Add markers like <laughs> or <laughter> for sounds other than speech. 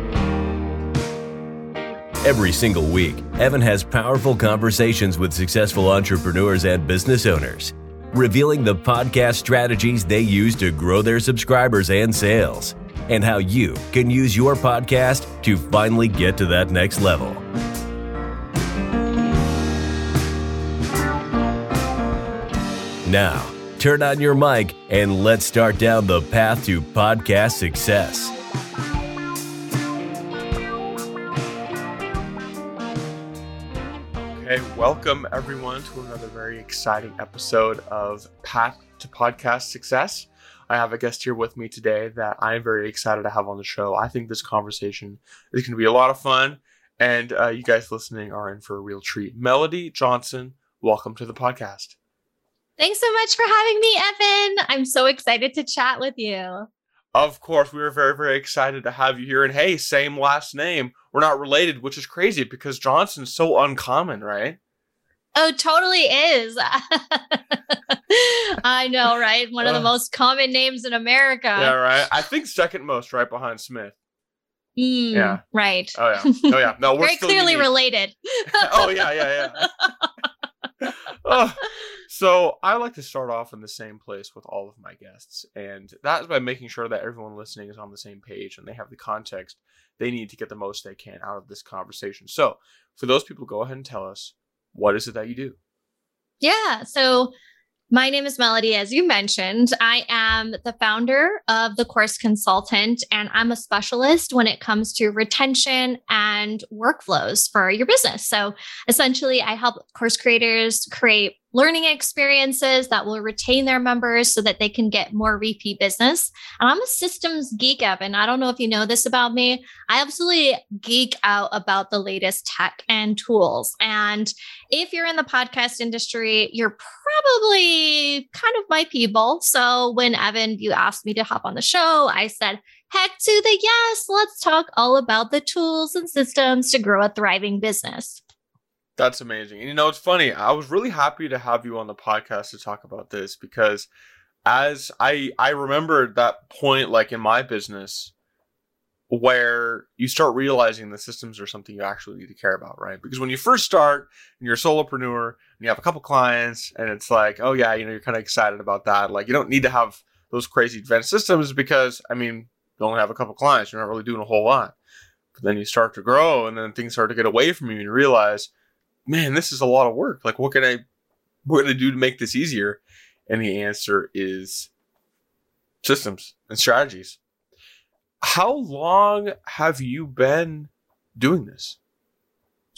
Every single week, Evan has powerful conversations with successful entrepreneurs and business owners, revealing the podcast strategies they use to grow their subscribers and sales and how you can use your podcast to finally get to that next level. Now, turn on your mic and let's start down the path to podcast success. Okay, welcome everyone to another very exciting episode of Path to Podcast Success. I have a guest here with me today that I'm very excited to have on the show. I think this conversation is going to be a lot of fun, and uh, you guys listening are in for a real treat. Melody Johnson, welcome to the podcast. Thanks so much for having me, Evan. I'm so excited to chat with you. Of course, we were very, very excited to have you here. And hey, same last name. We're not related, which is crazy because Johnson's so uncommon, right? Oh, totally is. <laughs> I know, right? One of the most common names in America. Yeah, right. I think second most, right behind Smith. Mm, Yeah. Right. Oh yeah. Oh yeah. No, <laughs> we're Very still clearly unique. related. <laughs> oh yeah, yeah, yeah. Oh, so I like to start off in the same place with all of my guests, and that's by making sure that everyone listening is on the same page and they have the context they need to get the most they can out of this conversation. So, for those people, go ahead and tell us what is it that you do. Yeah. So my name is Melody, as you mentioned. I am the founder of the Course Consultant, and I'm a specialist when it comes to retention and workflows for your business. So essentially, I help course creators create learning experiences that will retain their members so that they can get more repeat business. And I'm a systems geek, Evan. I don't know if you know this about me. I absolutely geek out about the latest tech and tools. And if you're in the podcast industry, you're probably kind of my people. So when Evan, you asked me to hop on the show, I said, heck to the yes, let's talk all about the tools and systems to grow a thriving business. That's amazing. And you know, it's funny. I was really happy to have you on the podcast to talk about this because as I I remember that point like in my business where you start realizing the systems are something you actually need to care about, right? Because when you first start and you're a solopreneur and you have a couple clients and it's like, oh yeah, you know, you're kind of excited about that. Like you don't need to have those crazy advanced systems because I mean, you only have a couple clients, you're not really doing a whole lot. But then you start to grow and then things start to get away from you and you realize man, this is a lot of work. Like, what can I, what can I do to make this easier? And the answer is systems and strategies. How long have you been doing this?